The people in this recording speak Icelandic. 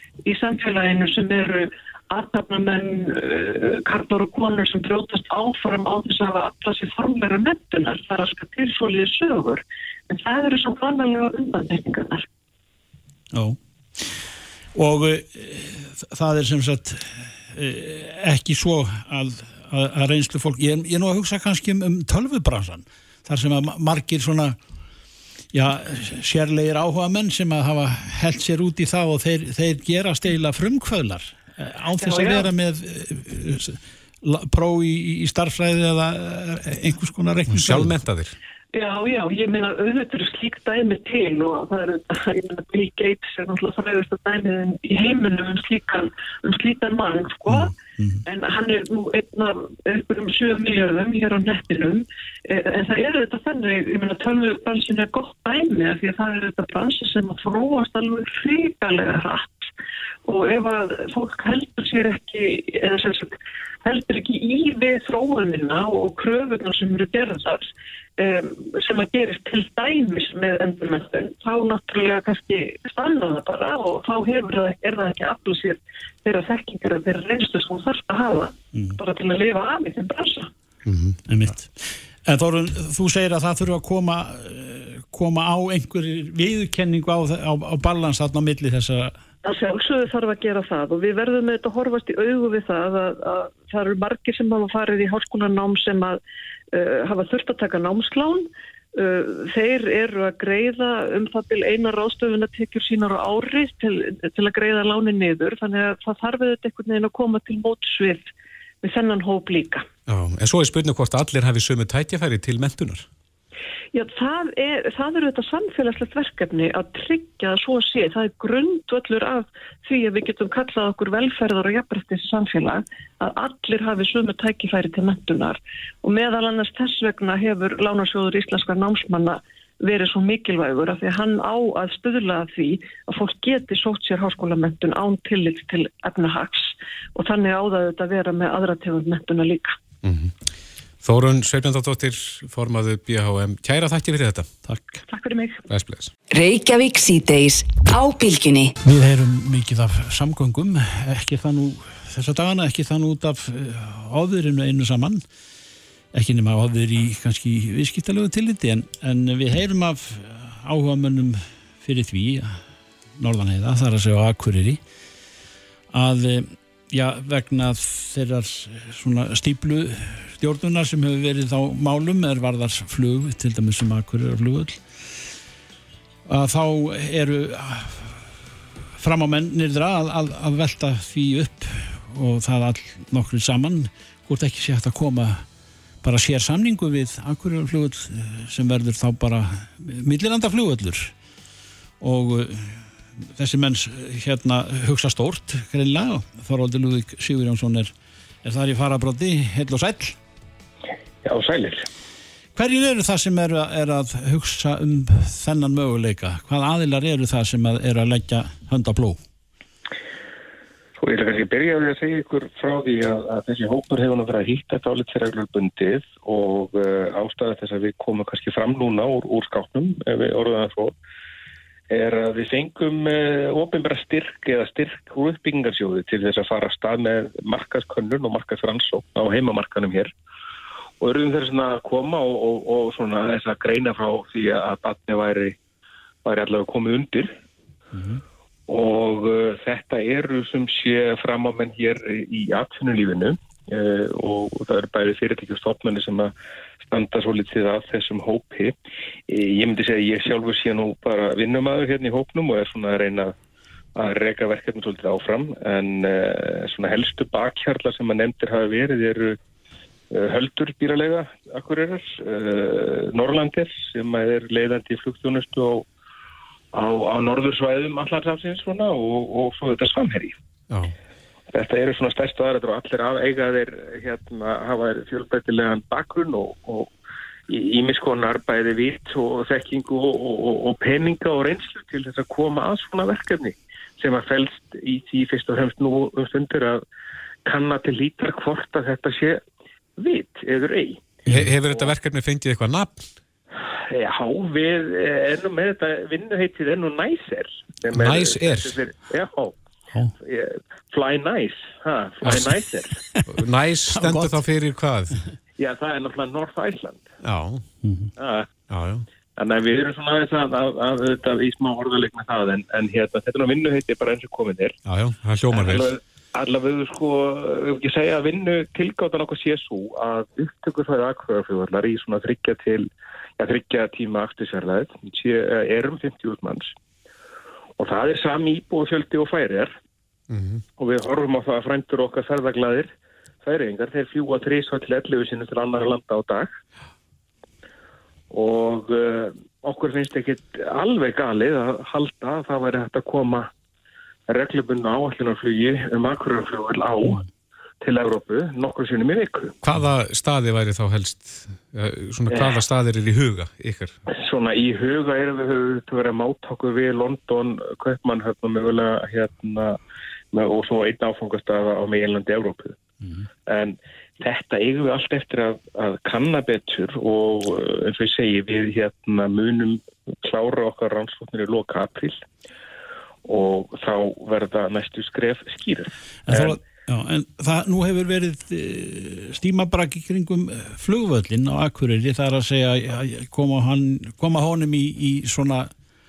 í samfélaginu sem eru aðtapnamenn, uh, karlar og konur sem brjótast áfram á þess að alltaf sér formleira mentunar þar að ska tilsvoliði sögur. En það eru svo vanlega undantekningarnar. Já, og uh, það er sem sagt uh, ekki svo að að, að reynslu fólk, ég, ég er nú að hugsa kannski um, um tölvubransan, þar sem að margir svona já, sérlegir áhuga menn sem að hafa held sér út í það og þeir, þeir gera steila frumkvöðlar eh, á þess að vera með uh, próf í, í starfræði eða einhvers konar reiknum sjálfmentaðir Já, já, ég meina auðvitað eru slík dæmi til og það er, ég meina Bill Gates er náttúrulega fræðist að dæmiðin í heiminum um slíkan, um slíkan mann, sko, en hann er nú einn af einhverjum 7 miljardum hér á nettinum, eh, en það er þetta þannig, ég meina tölvubransin er gott dæmi af því að það er þetta bransi sem að þróast alveg hrikalega hratt og ef að fólk heldur sér ekki, eða sem sagt, heldur ekki í við þróunina og kröfunar sem eru gerðar um, sem að gerist til dæmis með endurmennstun, þá náttúrulega kannski stanna það bara og þá hefur það, er það ekki aflu sér þeirra þekkingar og þeirra reynslu sem hún þarf að hafa bara til að lifa af í þeim bransa. Einmitt. En Þórun, þú segir að það þurfa að koma, eh, koma á einhverjir viðkenningu á, á, á balans þarna á milli þessa að sjálfsögðu þarf að gera það og við verðum með þetta að horfast í augu við það að, að það eru margir sem hafa farið í háskólanám sem að uh, hafa þurft að taka námslán uh, þeir eru að greiða um það til eina ráðstöfun að tekjur sínar á ári til, til að greiða láni niður þannig að það þarf þetta einhvern veginn að koma til mótsvið við þennan hóp líka. Já, en svo er spurning hvort allir hafi sömu tætjafæri til mentunar. Já, það, er, það eru þetta samfélagslegt verkefni að tryggja að svo sé. Það er grundvöllur af því að við getum kallað okkur velferðar og jafnbrettis samfélag að allir hafi sömu tækifæri til mentunar og meðal annars þess vegna hefur Lánarsjóður Íslenskar námsmanna verið svo mikilvægur af því að hann á að stuðla að því að fólk geti sótt sér háskólamentun án tillit til efnahags og þannig áðaðu þetta að vera með aðra tegund mentuna líka. Mm -hmm. Þórun Sveifnandardóttir, formaðu BHM. Kæra þakki fyrir þetta. Takk. Takk fyrir mig. Bless, Reykjavík síðdeis á bylginni. Við heyrum mikið af samgöngum, ekki það nú þessa dagana, ekki það nú út af áðurinu einu saman, ekki nema áður í kannski viðskiptalögu tilliti, en, en við heyrum af áhuga mönnum fyrir því, Norðanheiða, þar að segja á Akureyri, að já, vegna þeirrar svona stíplu stjórnunar sem hefur verið þá málum er varðars flug, til dæmis sem akkur er flugull að þá eru fram á mennirðra að, að, að velta því upp og það all nokkur saman. Hvort ekki sé hægt að koma bara sér samningu við akkur flugull sem verður þá bara milliranda flugullur og þessi menns hérna hugsa stórt greinlega, Þorvaldur Lúðvík Sigur Jónsson er, er þar í farabróti heil og sæl Já, sælir Hverjir eru það sem eru að, er að hugsa um þennan möguleika? Hvað aðilar eru það sem að eru að leggja hönda bló? Svo ég vil kannski byrja að segja ykkur frá því að, að þessi hópur hefur verið að hýtta þetta álið til reglarbundið og uh, ástæða þess að við komum kannski fram núna úr, úr skáknum ef við orðum það svo er að við fengum uh, ofinbæra styrk eða styrk úr uppbyggingarsjóði til þess að fara að stað með markaðskönnun og markaðsfrannsókn á heimamarkanum hér og erum þeir svona að koma og, og, og svona þess að greina frá því að batni væri, væri allavega komið undir mm -hmm. og uh, þetta eru sem sé fram á menn hér í atvinnulífinu uh, og, og það eru bæri fyrirtækjastofnarnir sem að standa svo litið af þessum hópi. Ég myndi segja að ég sjálfur sé nú bara vinnumæður hérna í hópnum og er svona að reyna að reyka verkefni svolítið áfram en uh, svona helstu bakhjarlar sem að nefndir hafa verið eru höldur býralega akkurirar, uh, Norrlandir sem er leiðandi í flugþjónustu á, á, á norðursvæðum allarsafsins svona og, og svo þetta samherri. Já. Þetta eru svona stærstu aðrættur og allir af eigaðir hérna hafa fjölbreytilegan bakgrunn og, og ímiskonar bæði vitt og þekkingu og, og, og peninga og reynslu til þess að koma að svona verkefni sem að fælst í því fyrst og fremst nú um stundir að kanna til lítar hvort að þetta sé vitt eður ei. He hefur þetta verkefni fengið eitthvað nafn? Já, við ennum með þetta vinnuheitið enn og næser. Næser? Já, fly nice, ha, fly nicer. Næs stendur þá fyrir hvað? Já, það er náttúrulega North Iceland. Já. Já, já, já. Þannig að við erum svona aðeins að, að, að, að í smá orðaleg með það, en, en hérna, þetta er ná vinnuheiti bara eins og komið er. Já, já, það hljómar vel. Allavega, sko, við ekki segja að vinnu tilgáttan okkur sé svo að upptökur það aðkvæðarfljóðarlar í svona þryggja til, já, þryggja tíma aftursverðaðið, er um 50 manns. Og það er sami íbúið fjöldi og færir mm -hmm. og við horfum á það að frændur okkar ferðaglaðir færingar, þeir fljúa 3-11 sinu til annar landa á dag og uh, okkur finnst ekki alveg galið að halda að það væri hægt að koma reglubunna áallunarflugi um akkurarflugvel á til Evrópu nokkur sinnum í viku. Hvaða staði væri þá helst, eh, svona hvaða staðir er í huga ykkar? Svona í huga erum við höfum verið mátáku við London, Kaupmannhöfn og mögulega hérna og svo einn áfangastafa á meginlandi Evrópu. En þetta eigum við allt eftir að, að kanna betur og uh, eins og ég segi við hérna munum klára okkar rannsóknir í loka april og þá verða næstu skref skýrið. En, en, já, en það nú hefur verið uh, stímabrak í kringum eh, flugvöllin á Akureyri það er að segja að koma, hann, koma honum í, í svona